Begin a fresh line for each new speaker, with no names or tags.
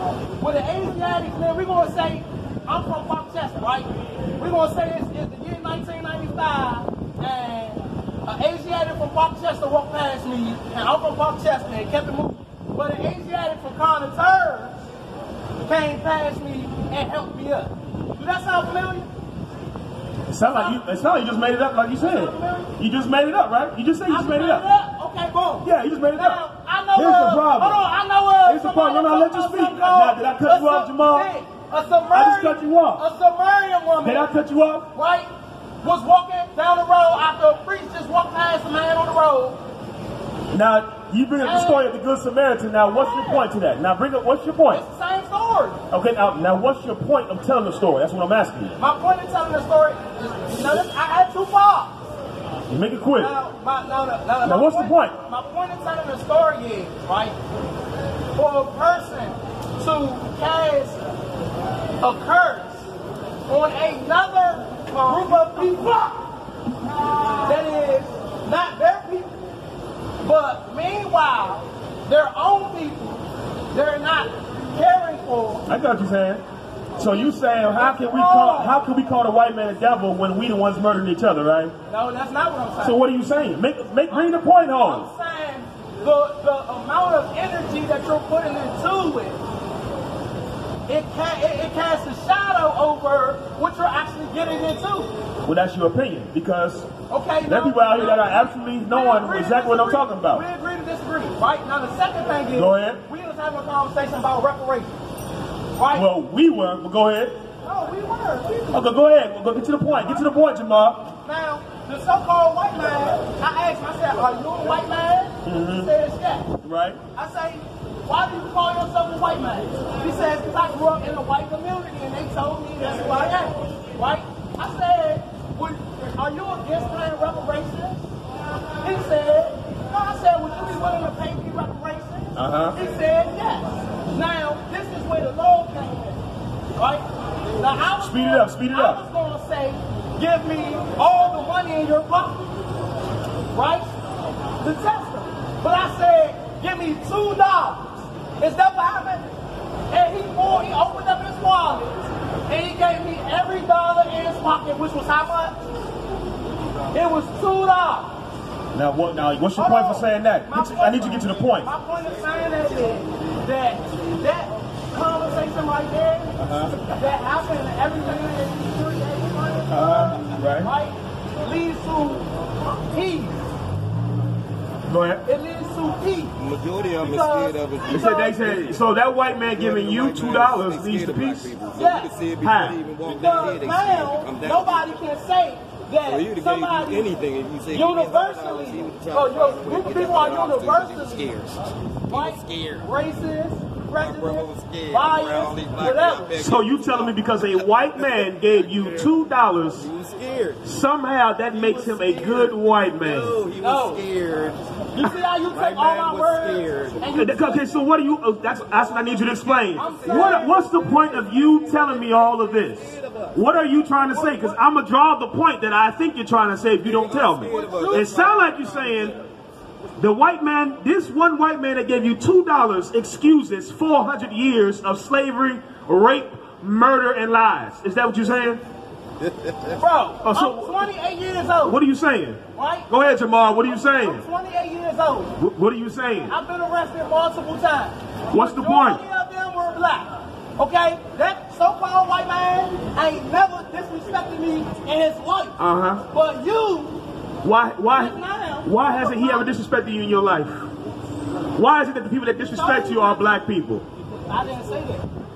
with an Asiatic, man, we're going to say, I'm from Rochester, right? We're going to say it's, it's the year 1995, and an Asiatic from Rochester walked past me, and I'm from Rochester, and kept moving. But an Asiatic from Conaturns came past me and helped me up. Do that sound familiar?
It sound like you. It sound like you just made it up, like you said. You just made it up, right? You just said you just made it up.
Okay, boom.
Yeah, you just made it
Now,
up.
I know
Here's the problem.
Hold on, I know of
Here's the problem. No, no, let you speak. Now, did I cut you off, Jamal?
Hey, A
I just cut you off.
A Samaritan woman,
Did I cut you off?
right, was walking down the road after a priest just walked past a man on the road.
Now you bring up the story of the Good Samaritan. Now, what's your point to that? Now, bring up. What's your point?
It's the same story.
Okay. Now, now, what's your point of telling the story? That's what I'm asking you.
My point in telling the story, is, now this, I had two parts.
You make it quick.
Now, my, now, now, now,
what's the point?
My point in telling the story is, right, for a person to cast a curse on another group of people that is not their people, but meanwhile, their own people, they're not caring for.
I got what you're saying. So you saying how can we call how can we call the white man a devil when we the ones murdering each other, right?
No, that's not what I'm saying.
So what are you saying? Make make bring the point
I'm
home.
saying the, the amount of energy that you're putting into it, it, ca- it, it casts a shadow over what you're actually getting into.
Well, that's your opinion because
Okay.
There people out here that are absolutely knowing
we agree to
exactly what I'm talking about.
We agree to disagree, right? Now the second thing is,
Go ahead.
we was having a conversation about reparations, right?
well we were. But go ahead.
no, we were. We were.
Okay, go ahead. We'll go get to the point. Get to the point, Jamal.
Now, the so-called white man, I asked him, I said, are you a white man? He mm-hmm. says, yes.
Right.
I say, why do you call yourself a white man? He says, because I grew up in a white community and they told me that's who I am. Right? I said, would, are you against paying reparations? He said, no. I said, would you be willing to pay me reparations?
Uh-huh.
He said, yes. Now, this is where the law came in. Right? Now, I was
Speed it
gonna-
up, speed it
I
up.
was going to say, give me all the money in your pocket right? To test him. But I said, give me two dollars. Is that what happened? And he pulled, he opened up his wallet, and he gave me every dollar in his pocket, which was how much? It was two dollars.
Now what? Now what's your point for saying that? I need to get to the point.
My point of saying that is that that conversation right there, that happened, everything that you
Uh-huh. Right.
right, leads to peace.
Go ahead.
It to pursue.
Majority of them is scared of it.
They said they said so that white man giving you two dollars leads to peace.
Yeah.
You can see it
How?
even walk down here.
Because now
see it come down.
nobody can say that
So you'd have
somebody
gave you anything if you say
universally, oh, you, you people are universally
scared.
white,
scared.
racist,
brother was
prejudiced,
scared. Around these
biased, whatever.
So you telling me because a white man gave you two dollars,
He was scared.
somehow that makes him a good white man.
No,
man?
he
No.
was scared.
You see how you
White
take all my words
scared.
and you
Okay, so what do you? oh, That's that's what I need you to explain. What what's the point of you telling me all of this? What are you trying to say? Because I'm gonna draw the point that I think you're trying to say if you don't tell me. It sounds like you're saying the white man, this one white man that gave you two dollars excuses 400 years of slavery, rape, murder, and lies. Is that what you're saying?
Bro,
Oh, so-
I'm 28 years old.
What are you saying?
right?
Go ahead, Jamal. What are you saying?
I'm
saying?
28 years old.
Wh- What are you saying?
I've been arrested multiple times.
What's the point?
Of them were black. Okay? That so-called white man ain't never disrespected me in his life.
Uh huh.
But you,
Why why
now,
why hasn't he ever disrespected you in your life? Why is it that the people that disrespect you are black people?
I didn't say that.